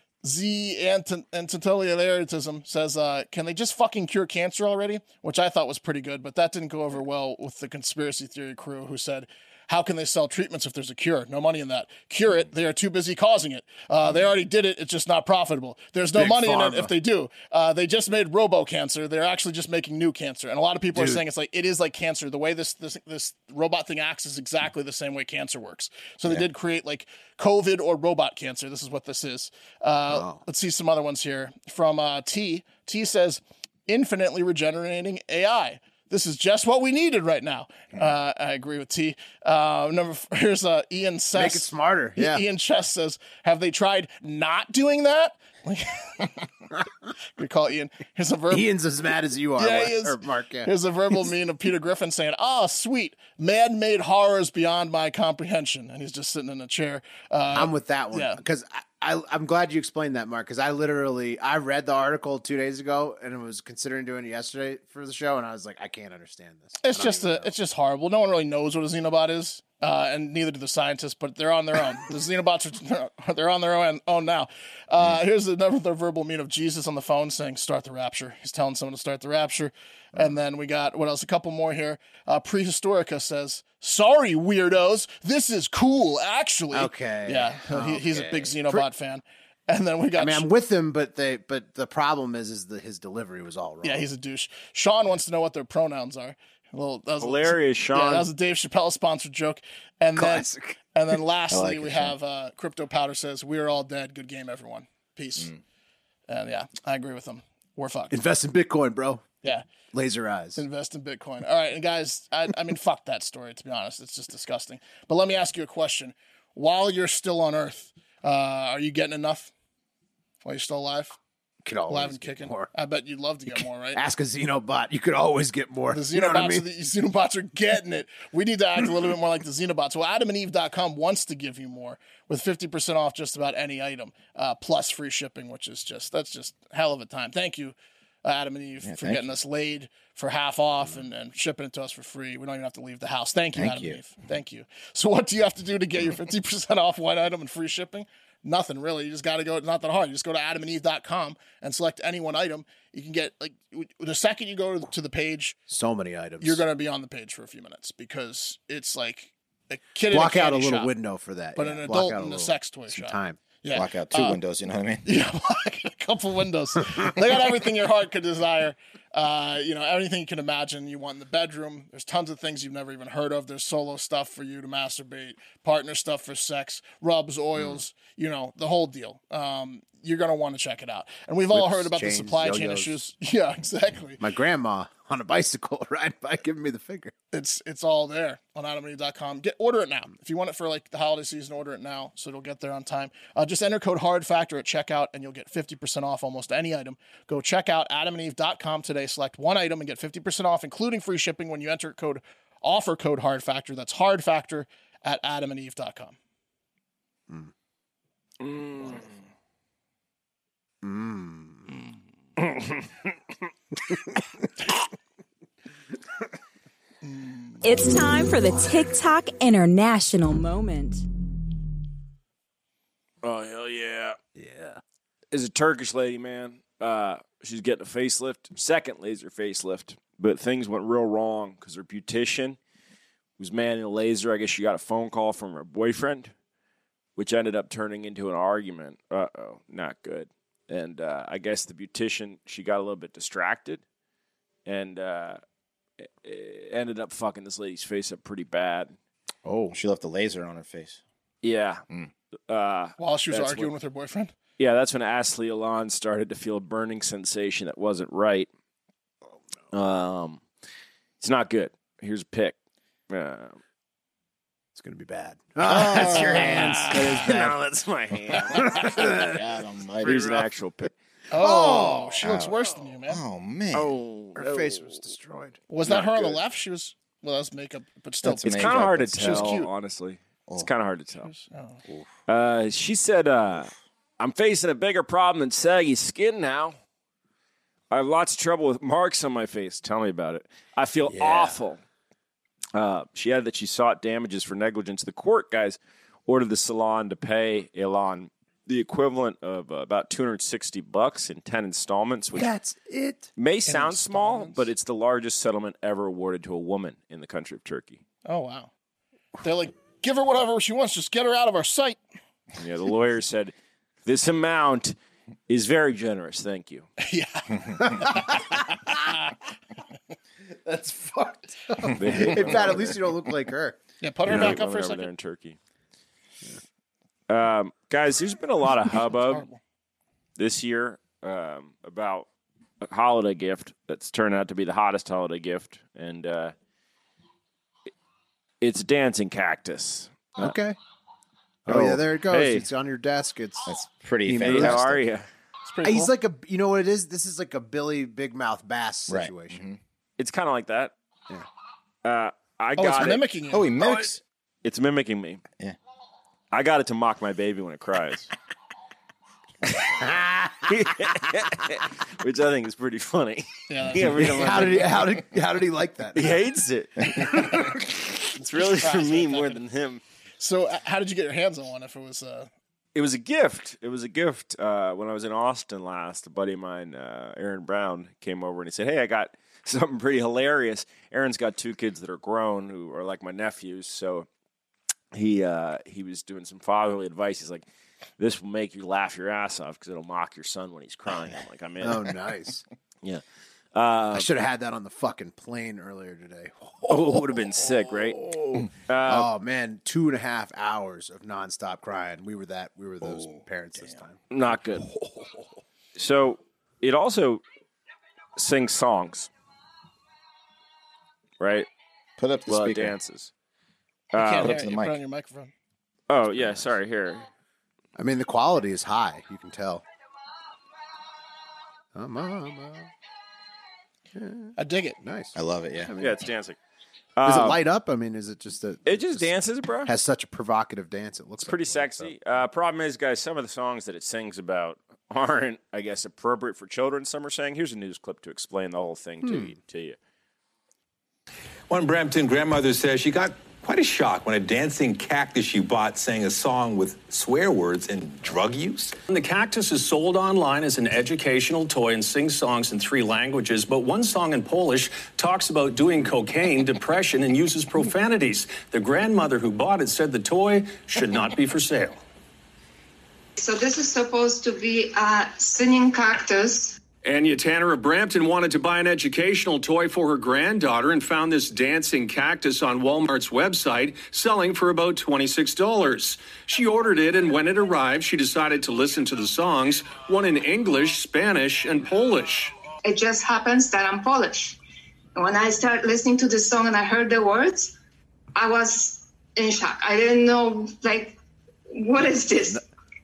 Z Anton- Antitoliarianism says, uh, "Can they just fucking cure cancer already?" Which I thought was pretty good, but that didn't go over well with the conspiracy theory crew who said. How can they sell treatments if there's a cure? No money in that. Cure it. They are too busy causing it. Uh, they already did it. It's just not profitable. There's no money in it if they do. Uh, they just made robo cancer. They're actually just making new cancer. And a lot of people are saying it's like it is like cancer. The way this this this robot thing acts is exactly the same way cancer works. So they did create like COVID or robot cancer. This is what this is. Uh, Let's see some other ones here from uh, T. T says infinitely regenerating AI. This is just what we needed right now. Hmm. Uh, I agree with T. Uh, number four, here's uh, Ian Sess. Make it smarter. I- Yeah. Ian Chess says, "Have they tried not doing that? Good call, Ian. Here's a verb. Ian's as mad as you are, Yeah, Mark- he is. or Mark. Yeah. Here's a verbal mean of Peter Griffin saying, "Ah, sweet, man-made horrors beyond my comprehension," and he's just sitting in a chair. Uh, I'm with that one Yeah. because I, I I'm glad you explained that, Mark. Because I literally I read the article two days ago and was considering doing it yesterday for the show, and I was like, I can't understand this. it's just a, it's just horrible. No one really knows what a xenobot is, uh, and neither do the scientists. But they're on their own. the xenobots are they're on their own, own now. Uh, Hmm. here's another verbal mean of Jesus on the phone saying, "Start the rapture." He's telling someone to start the rapture, Hmm. and then we got what else? A couple more here. Uh, Prehistorica says. Sorry, weirdos. This is cool, actually. Okay. Yeah, he, he's a big Xenobot fan. And then we got I mean, I'm with him, but they but the problem is is that his delivery was all wrong. Yeah, he's a douche. Sean wants to know what their pronouns are. Well, that was Hilarious, yeah, Sean. that was a Dave Chappelle sponsored joke. And Classic. then, and then lastly, it, we Sean. have uh, Crypto Powder says, "We're all dead. Good game, everyone. Peace." Mm. And yeah, I agree with him. We're fucked. Invest in Bitcoin, bro. Yeah, Laser eyes. invest in Bitcoin. All right, and guys, I, I mean, fuck that story. To be honest, it's just disgusting. But let me ask you a question: While you're still on Earth, uh, are you getting enough? While you're still alive, Could always alive and get kicking. more. I bet you'd love to get more, right? Ask a Xenobot. You could always get more. The you know Xenobots, what I are, mean? the Xenobots are getting it. We need to act a little bit more like the Xenobots. Well, adamandeve.com wants to give you more with 50% off just about any item, uh, plus free shipping, which is just, that's just hell of a time. Thank you, uh, Adam and Eve, for getting us laid for half off and, and shipping it to us for free. We don't even have to leave the house. Thank you, Thank Adam you. and Eve. Thank you. So, what do you have to do to get your 50% off one item and free shipping? Nothing really. You just got to go. It's not that hard. You just go to adamandeve.com and select any one item. You can get, like, w- the second you go to the page, So many items. you're going to be on the page for a few minutes because it's like a kid block in a out a candy little shop, window for that. but yeah, an block adult out in a little- sex toy some shop. time. Yeah, Block out two windows. You know what I mean? yeah, block a couple windows. they got everything your heart could desire. Uh, you know, everything you can imagine you want in the bedroom. There's tons of things you've never even heard of. There's solo stuff for you to masturbate, partner stuff for sex, rubs, Mm. oils. You know, the whole deal. Um, you're gonna want to check it out. And we've all Whips, heard about chains, the supply chain yo-yos. issues. Yeah, exactly. My grandma on a bicycle riding by giving me the finger. it's it's all there on adamandeve.com. Get order it now. If you want it for like the holiday season, order it now so it'll get there on time. Uh, just enter code hard factor at checkout and you'll get 50% off almost any item. Go check out adamandeve.com today, select one item and get 50% off including free shipping when you enter code offer code hard factor. That's hard factor at adamandeve.com. It's time for the TikTok International Moment. Oh hell yeah. Yeah. Is a Turkish lady, man. Uh, she's getting a facelift, second laser facelift, but things went real wrong because her beautician was manning a laser. I guess she got a phone call from her boyfriend, which ended up turning into an argument. Uh oh, not good. And uh, I guess the beautician she got a little bit distracted, and uh, it- it ended up fucking this lady's face up pretty bad. Oh, she left a laser on her face. Yeah. Uh, While she was That's arguing what- with her boyfriend. yeah, that's when Ashley Alon started to feel a burning sensation that wasn't right. Um, it's not good. Here's a pic. Uh, It's gonna be bad. Oh, Ah. that's your hands. no, that's my hand. God almighty. Here's an actual pic. Oh, she looks worse than you, man. Oh man. Oh, Her face was destroyed. Was that Not her on the good. left? She was well, that's makeup, but still. That's It's Amazing. kind of hard to She was tell, cute. honestly. It's Oh. kind of hard to tell. Oh. Uh, she said, uh, I'm facing a bigger problem than saggy skin now. I have lots of trouble with marks on my face. Tell me about it. I feel awful. Uh, she added that she sought damages for negligence. The court, guys, ordered the salon to pay Elon the equivalent of uh, about 260 bucks in 10 installments, which That's it. may sound small, but it's the largest settlement ever awarded to a woman in the country of Turkey. Oh wow. They're like, give her whatever she wants, just get her out of our sight. Yeah, the lawyer said this amount is very generous. Thank you. That's fucked. Up. They hate In them fact, over at least you don't look like her. Yeah, put her there. back up Women for a over there second. in Turkey. Um, guys, there's been a lot of hubbub Horrible. this year um, about a holiday gift that's turned out to be the hottest holiday gift, and uh, it- it's a dancing cactus. Okay. Oh, yeah, there it goes. hey. It's on your desk. It's That's pretty He Who fantastic. are you? pretty He's cool. like a, you know what it is? This is like a Billy Big Mouth Bass Right. situation. It's kind of like that. Uh, I oh, it's got it. mimicking you. Oh, he mimics. it's mimicking me. Yeah. I got it to mock my baby when it cries. Which I think is pretty funny. yeah, that's- You ever know, How did he? How did? How did he like that? he hates it. it's really for me more than him. So, uh, how did you get your hands on one? If it was, uh, It was a gift. It was a gift. Uh, when I was in Austin last, a buddy of mine, uh, Aaron Brown, came over and he said, "Hey, I got something pretty hilarious." Aaron's got two kids that are grown who are like my nephews, so he uh, he was doing some fatherly advice. He's like, "This will make you laugh your ass off because it'll mock your son when he's crying." I'm like, "I'm in." Oh, nice. Yeah. I should have had that on the fucking plane earlier today. Oh, it would have been sick, right? oh man, two and a half hours of nonstop crying. We were that. We were Oh. those parents this time. Not good. So it also sings songs, right? Put up the Well, it speaker. dances. you Uh, can't hear to it. the You mic. put it on your microphone. oh yeah, sorry. Here, I mean, the quality is high. You can tell. Oh, mama. I dig it. Nice. I love it. Yeah. yeah, it's dancing. Does it Um, light up? I mean, is it just that It just dances, bro. has such a provocative dance? It looks It's pretty like one, sexy. Uh, problem is, guys, some of the songs that it sings about aren't, I guess, appropriate for children. Some are saying, "Here's a news clip to explain the whole thing to you." To you. One Brampton grandmother says she got quite a shock when a dancing cactus she bought sang a song with swear words and drug use. The cactus is sold online as an educational toy and sings songs in three languages, but one song in Polish talks about doing cocaine, depression, and uses profanities. The grandmother who bought it said the toy should not be for sale. So this is supposed to be a singing cactus. Anya Tanner of Brampton wanted to buy an educational toy for her granddaughter and found this dancing cactus on Walmart's website, selling for about $26. She ordered it, and when it arrived, she decided to listen to the songs, one in English, Spanish, and Polish. It just happens that I'm Polish. And When I started listening to the song and I heard the words, I was in shock. I didn't know, like, what is this?